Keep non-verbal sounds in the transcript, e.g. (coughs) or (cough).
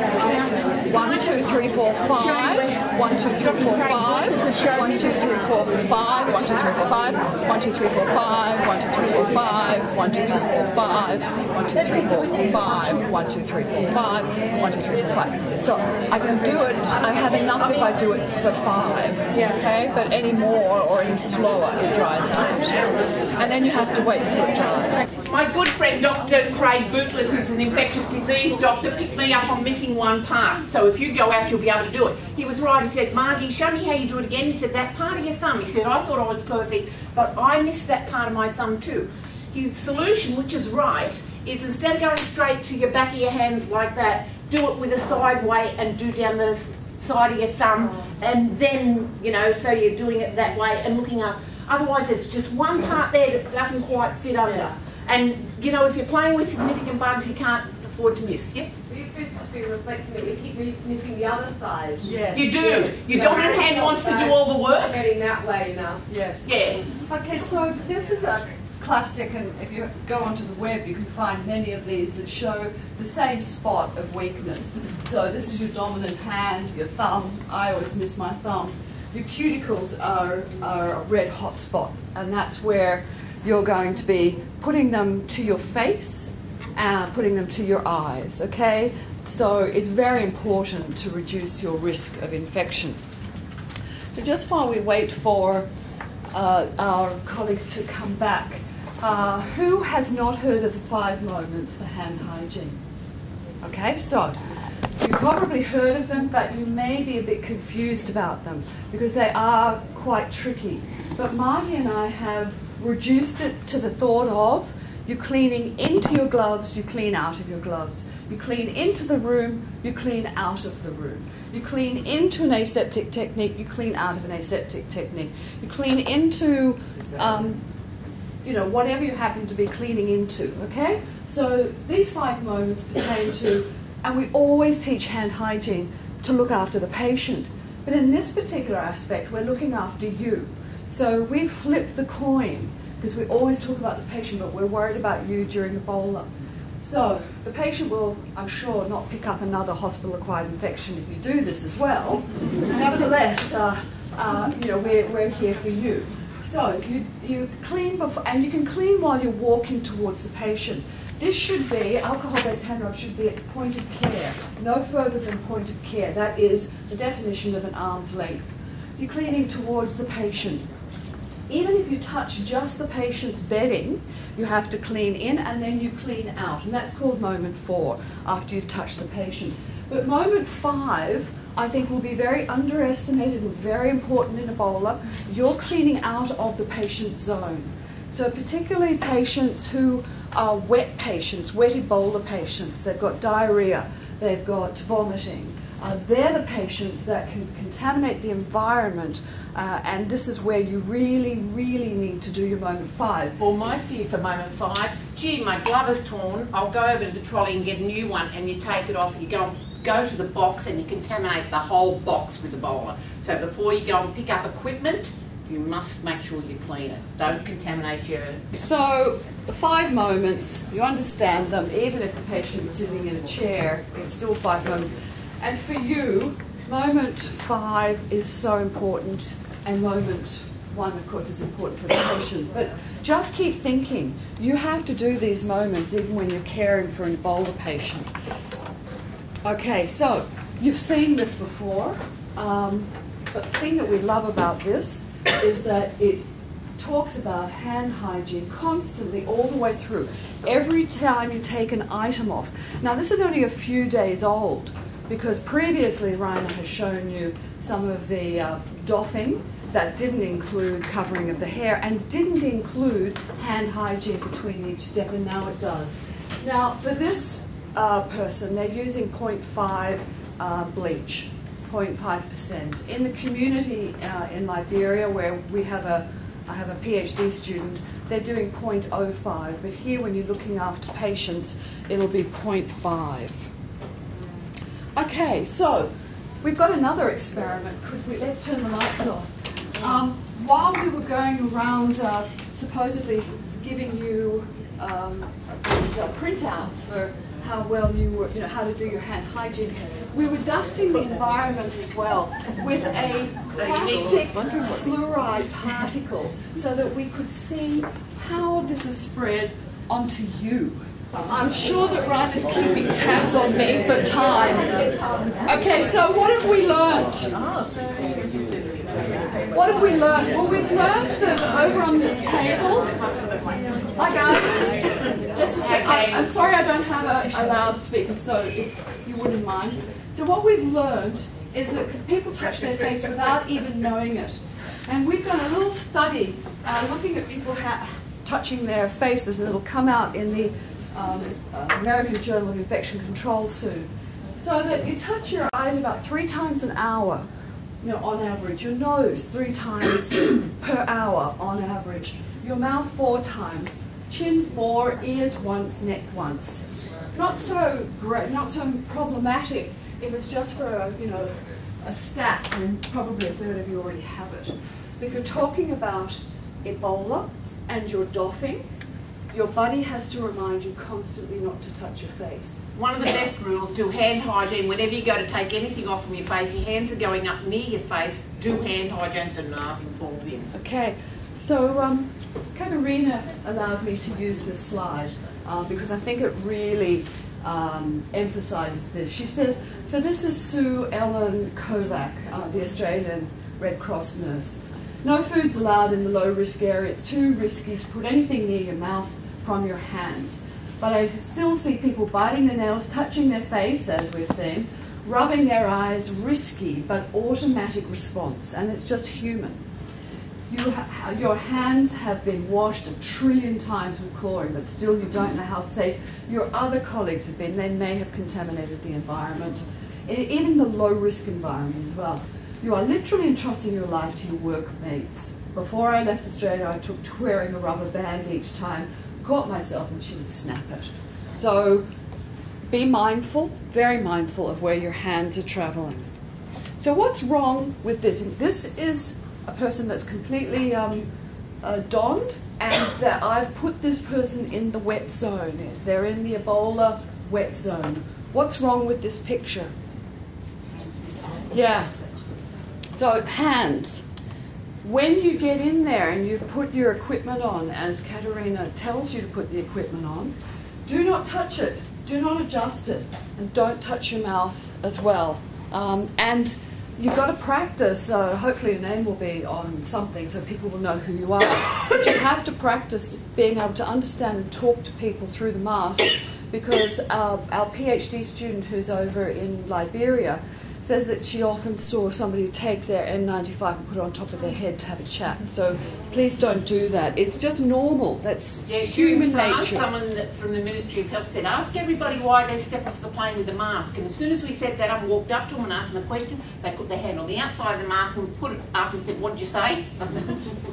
One, two, three, four, five. One, two, three, four, five. One, two, three, four, five. One, two, three, four, five. One, two, three, four, five. One, two, three, four, five. One, two, three, four, five. One, two, three, four, five. One, two, three, four, five. One, two, three, four, five. So I can do it. I have enough if I do it for five. Yeah. Okay. But any more or any slower, it dries out. And then you have to wait until it dries. My good friend Dr. Craig Bootless, who's an infectious disease doctor, picked me up on missing one part. So if you go out, you'll be able to do it. He was right. He said, Margie, show me how you do it again. He said, that part of your thumb. He said, I thought I was perfect, but I missed that part of my thumb too. His solution, which is right, is instead of going straight to your back of your hands like that, do it with a side way and do down the side of your thumb and then, you know, so you're doing it that way and looking up. Otherwise, it's just one part there that doesn't quite fit under. Yeah. And, you know, if you're playing with significant bugs, you can't afford to miss. Yep. You could just be reflecting that you keep missing the other side. Yes. You do. Yes. Your dominant hand wants to do all the work. Getting that way enough. Yes. Yeah. Okay, so this is a classic, and if you go onto the web, you can find many of these that show the same spot of weakness. So this is your dominant hand, your thumb. I always miss my thumb. Your cuticles are, are a red hot spot, and that's where you're going to be putting them to your face, uh, putting them to your eyes, okay? So it's very important to reduce your risk of infection. So just while we wait for uh, our colleagues to come back, uh, who has not heard of the five moments for hand hygiene? Okay, so you've probably heard of them, but you may be a bit confused about them because they are quite tricky. But Margie and I have reduced it to the thought of you cleaning into your gloves, you clean out of your gloves. You clean into the room, you clean out of the room. You clean into an aseptic technique, you clean out of an aseptic technique. You clean into, um, you know, whatever you happen to be cleaning into, okay? So these five moments pertain to, and we always teach hand hygiene to look after the patient. But in this particular aspect, we're looking after you. So we flip the coin because we always talk about the patient, but we're worried about you during Ebola. So the patient will, I'm sure, not pick up another hospital-acquired infection if you do this as well. Nevertheless, uh, uh, you know, we're, we're here for you. So you, you clean before, and you can clean while you're walking towards the patient. This should be, alcohol-based hand rub should be at point of care, no further than point of care. That is the definition of an arm's length. So you're cleaning towards the patient. Even if you touch just the patient's bedding, you have to clean in and then you clean out. And that's called moment four, after you've touched the patient. But moment five, I think will be very underestimated and very important in Ebola. You're cleaning out of the patient zone. So particularly patients who are wet patients, wet Ebola patients, they've got diarrhea, they've got vomiting. Uh, they're the patients that can contaminate the environment, uh, and this is where you really, really need to do your moment five. Well, my fear for moment five, gee, my glove is torn, I'll go over to the trolley and get a new one, and you take it off, you go go to the box and you contaminate the whole box with Ebola. So before you go and pick up equipment, you must make sure you clean it. Don't contaminate your... So the five moments, you understand them, even if the patient is sitting in a chair, it's still five moments. And for you, moment five is so important, and moment one, of course, is important for the patient. But just keep thinking. You have to do these moments even when you're caring for an Ebola patient. Okay, so you've seen this before, um, but the thing that we love about this is that it talks about hand hygiene constantly all the way through. Every time you take an item off. Now, this is only a few days old because previously Rainer has shown you some of the uh, doffing that didn't include covering of the hair and didn't include hand hygiene between each step, and now it does. Now, for this uh, person, they're using 0.5 uh, bleach, 0.5%. In the community uh, in Liberia, where we have a, I have a PhD student, they're doing 0.05, but here when you're looking after patients, it'll be 0.5. Okay, so we've got another experiment. We, let's turn the lights off. Um, while we were going around uh, supposedly giving you um, these uh, printouts for how well you were, you know, how to do your hand hygiene. We were dusting the environment as well with a plastic fluoride particle so that we could see how this is spread onto you. I'm sure that Ryan is keeping tabs on me for time. Okay, so what have we learned? What have we learned? Well, we've learned that over on this table, hi guys, just a sec. I, am sorry I don't have a, a loudspeaker, so if you wouldn't mind. So what we've learned is that people touch their face without even knowing it. And we've done a little study uh, looking at people touching their faces, and it'll come out in the um, uh, American Journal of Infection Control soon. So that you touch your eyes about three times an hour, you know, on average. Your nose three times (coughs) per hour on average. Your mouth four times. Chin four, ears once, neck once. Not so great, not so problematic if it's just for a, you know, a stat, and probably a third of you already have it. But if you're talking about Ebola and you're doffing, your body has to remind you constantly not to touch your face. One of the best rules, do hand hygiene. Whenever you go to take anything off from your face, your hands are going up near your face, do hand hygiene so nothing falls in. Okay, so um, Katerina allowed me to use this slide uh, because I think it really um, emphasizes this. She says, so this is Sue Ellen Kovack, uh, the Australian Red Cross nurse. No food's allowed in the low risk area. It's too risky to put anything near your mouth from your hands. But I still see people biting their nails, touching their face, as we've seen, rubbing their eyes, risky but automatic response, and it's just human. You ha your hands have been washed a trillion times with chlorine, but still you don't know how safe your other colleagues have been. They may have contaminated the environment, even the low risk environment as well. You are literally entrusting your life to your workmates. Before I left Australia, I took to wearing a rubber band each time caught myself and she would snap it. So be mindful, very mindful of where your hands are traveling. So what's wrong with this? And This is a person that's completely um, uh, donned and that I've put this person in the wet zone. They're in the Ebola wet zone. What's wrong with this picture? Yeah. So hands. When you get in there and you've put your equipment on, as Katerina tells you to put the equipment on, do not touch it, do not adjust it, and don't touch your mouth as well. Um, and you've got to practice. So hopefully, your name will be on something so people will know who you are. But you have to practice being able to understand and talk to people through the mask because our, our PhD student who's over in Liberia says that she often saw somebody take their N95 and put it on top of their head to have a chat. So please don't do that. It's just normal. That's Yeah, human during France, nature. someone that- from the Ministry of Health said, ask everybody why they step off the plane with a mask. And as soon as we said that up and walked up to them and asked them a question, they put their hand on the outside of the mask and put it up and said, what did you say?